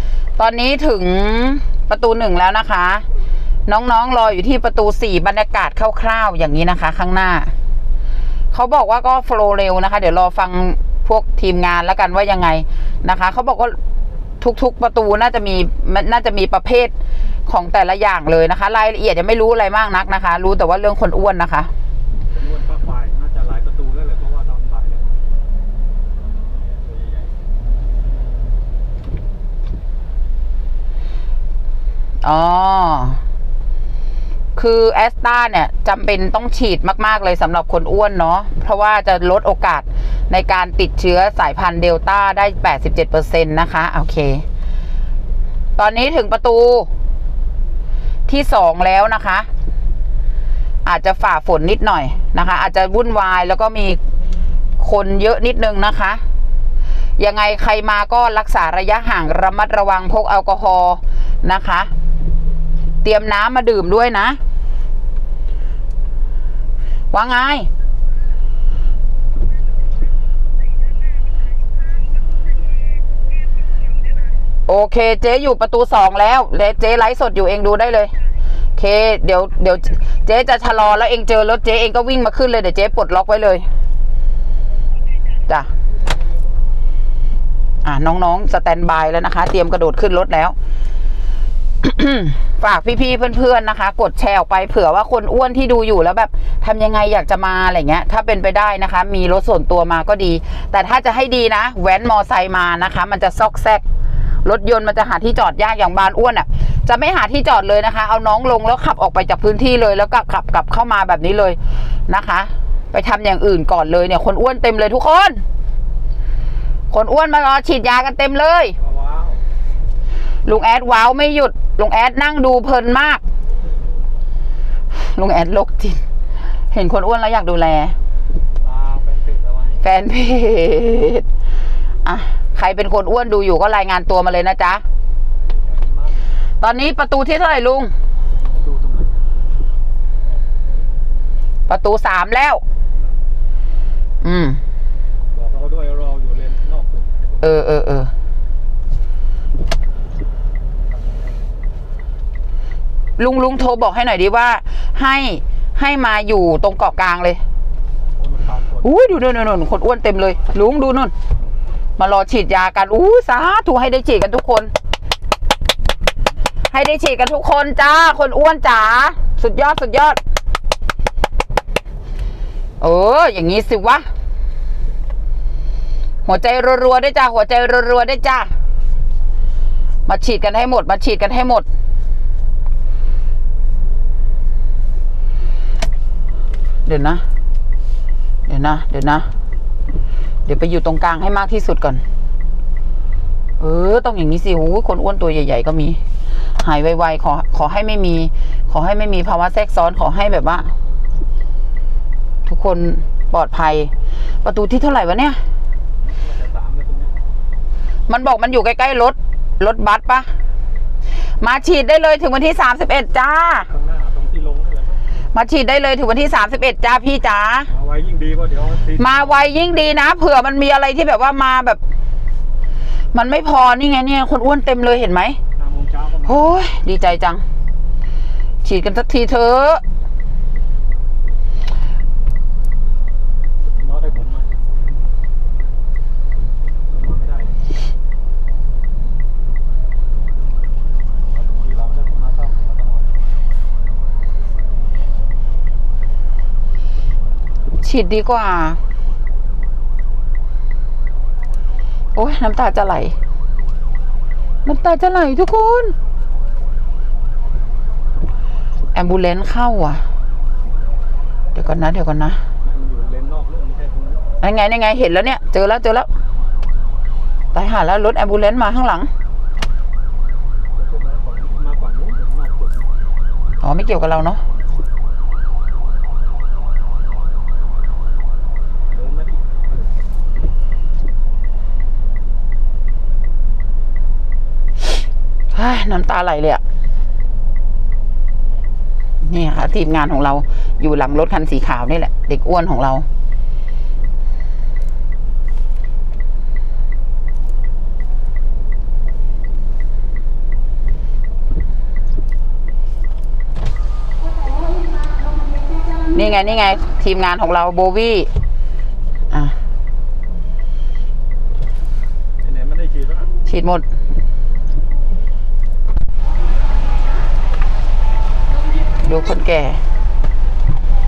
ตอนนี้ถึงประตูหนึ่งแล้วนะคะ น้องๆรออยู่ที่ประตูสี่บรรยากาศคร่าวๆอย่างนี้นะคะ ข้างหน้า เขาบอกว่าก็โฟลว์เร็วนะคะ เดี๋ยวรอฟังพวกทีมงานแล้วกันว่ายังไงนะคะเขาบอกว่าทุกๆประตูน่าจะมีน่าจะมีประเภทของแต่ละอย่างเลยนะคะ รายละเอียดยังไม่รู้อะไรมากนักนะคะ รู้แต่ว่าเรื่องคนอ้วนนะคะเป็นนวดภาคบ่ายน่าจะหลายประตูแล้วแหละเพราะว่าตอนบ่ายแล้วตัวใหญ่อ๋อ คือแอสตาเนี่ยจำเป็นต้องฉีดมาก ๆ เลยสำหรับคนอ้วนเนาะเพราะว่าจะลดโอกาสในการติดเชื้อสายพันธุ์เดลต้าได้ 87%นะคะ โอเค ตอนนี้ถึงประตูที่สองแล้วนะคะ อาจจะฝ่าฝนนิดหน่อยนะคะ อาจจะวุ่นวายแล้วก็มีคนเยอะนิดนึงนะคะ ยังไงใครมาก็รักษาระยะห่างระมัดระวังพกแอลกอฮอล์นะคะ เตรียมน้ำมาดื่มด้วยนะ ว่าไง โอเคเจ๊อยู่ประตูสองแล้วเดี๋ยวเจ๊ไลฟ์สดอยู่เองดูได้เลยโอเค เดี๋ยวเดี๋ยวเจ๊จะชะลอแล้วเองเจอรถเจ๊เองก็วิ่งมาขึ้นเลยเดี๋ยวเจ๊ปลดล็อกไว้เลยจ้ะอะน้องๆสแตนบายแล้วนะคะ เตรียมกระโดดขึ้นรถแล้ว ฝากพี่ๆเพื่อนๆนะคะ กดแชร์ออกไปเผื่อว่าคนอ้วนที่ดูอยู่แล้วแบบทำยังไงอยากจะมาอะไรเงี้ย ถ้าเป็นไปได้นะคะ มีรถส่วนตัวมาก็ดี แต่ถ้าจะให้ดีนะ แว้นมอไซค์มานะคะ มันจะซอกแซกรถยนต์มันจะหาที่จอดยากอย่างบานอ้วนอะ จะไม่หาที่จอดเลยนะคะ เอาน้องลงแล้วขับออกไปจากพื้นที่เลย แล้วก็ขับกลับเข้ามาแบบนี้เลยนะคะ ไปทำอย่างอื่นก่อนเลยเนี่ย คนอ้วนเต็มเลยทุกคน คนอ้วนมารอฉีดยากันเต็มเลย ลุงแอดว้าวไม่หยุด ลุงแอดนั่งดูเพลินมาก ลุงแอดโลกจิต เห็นคนอ้วนแล้วอยากดูแลตาเป็นติดเอาไว้แฟนเพจอะ ใครเป็นคนอ้วนดูอยู่ก็รายงานตัวมาเลยนะจ๊ะดีมากตอนนี้ประตูที่เท่าไหร่ลุงดูตรงไหนประตูสามแล้ว อืมบอกเขาด้วยรออยู่เลนนอกสุดเออเออเออ ลุงลุงโทรบอกให้หน่อยดิว่า ให้ให้มาอยู่ตรงเกาะกลางเลยโอ้ยมันตามคนอุ้ยดูนู่นนู่นคนอ้วนเต็มเลย ลุงดูนู่นมารอฉีดยากันอู้สาธุให้ได้ฉีดกันทุกคน ให้ได้ฉีดกันทุกคนจ้า คนอ้วนจ๋าสุดยอดสุดยอดเอออย่างนี้สิวะหัวใจรัวๆได้วยจ้าหัวใจรัวๆได้วยจ้ามาฉีดกันให้หมด มาฉีดกันให้หมด เดี๋ยวนะ เดี๋ยวนะ เดี๋ยวนะ เดี๋ยวไปอยู่ตรงกลางให้มากที่สุดก่อน เออ ต้องอย่างนี้สิโอ้คนอ้วนตัวใหญ่ ๆ ก็มี หายไวๆ ขอ ขอให้ไม่มี ขอให้ไม่มีภาวะแทรกซ้อน ขอให้แบบว่า ทุกคนปลอดภัย ประตูที่เท่าไหร่วะเนี่ย มันบอกมันอยู่ใกล้ๆรถ รถบัสปะมาฉีดได้เลยถึงวันที่สามสิบเอ็ดจ้า มั้งมาฉีดได้เลยถึงวันที่สามสิบเอ็ดจ้าพี่จ๋าเอาไว้ยิ่งดีเพราะเดี๋ยวทีมาไวยิ่งดีนะ เผื่อมันมีอะไรที่แบบว่ามาแบบ มันไม่พอนี่ไงเนี่ย คนอ้วนเต็มเลยเห็นไหมห้าโมงเช้าก็มา โอ้ยดีใจจัง ฉีดกันสักทีเถอะ น้อยได้ผมมาผมมาไม่ได้ที่เราได้มาเข้าเราต้องเอา ฉีดดีกว่า โอ้ยน้ำตาจะไหล น้ำตาจะไหลทุกคน แอมบูเลนซ์เข้าอะ เดี๋ยวก่อนนะ เดี๋ยวก่อนนะมันอยู่เลนนอกเรื่องไม่ใช่ตรงนี้นั่นไงนั่นไงเห็นแล้วเนี่ย เจอแล้วเจอแล้วตายหาแล้วรถแอมบูเลนซ์มาข้างหลังจะพวกมาก่อนมาก่อนนู้นเดี๋ยวมาจุดอ๋อไม่เกี่ยวกับเราเนาะ เดินมาดิ เฮ้ย น้ำตาไหลเลยอะนี่ค่ะ ทีมงานของเราอยู่หลังรถคันสีขาวนี่แหละ เด็กอ้วนของเรา นี่ไง นี่ไง ทีมงานของเราโบวี่อะไหนๆไม่ได้ฉีดแล้วฉีดหมด ดูคนแก่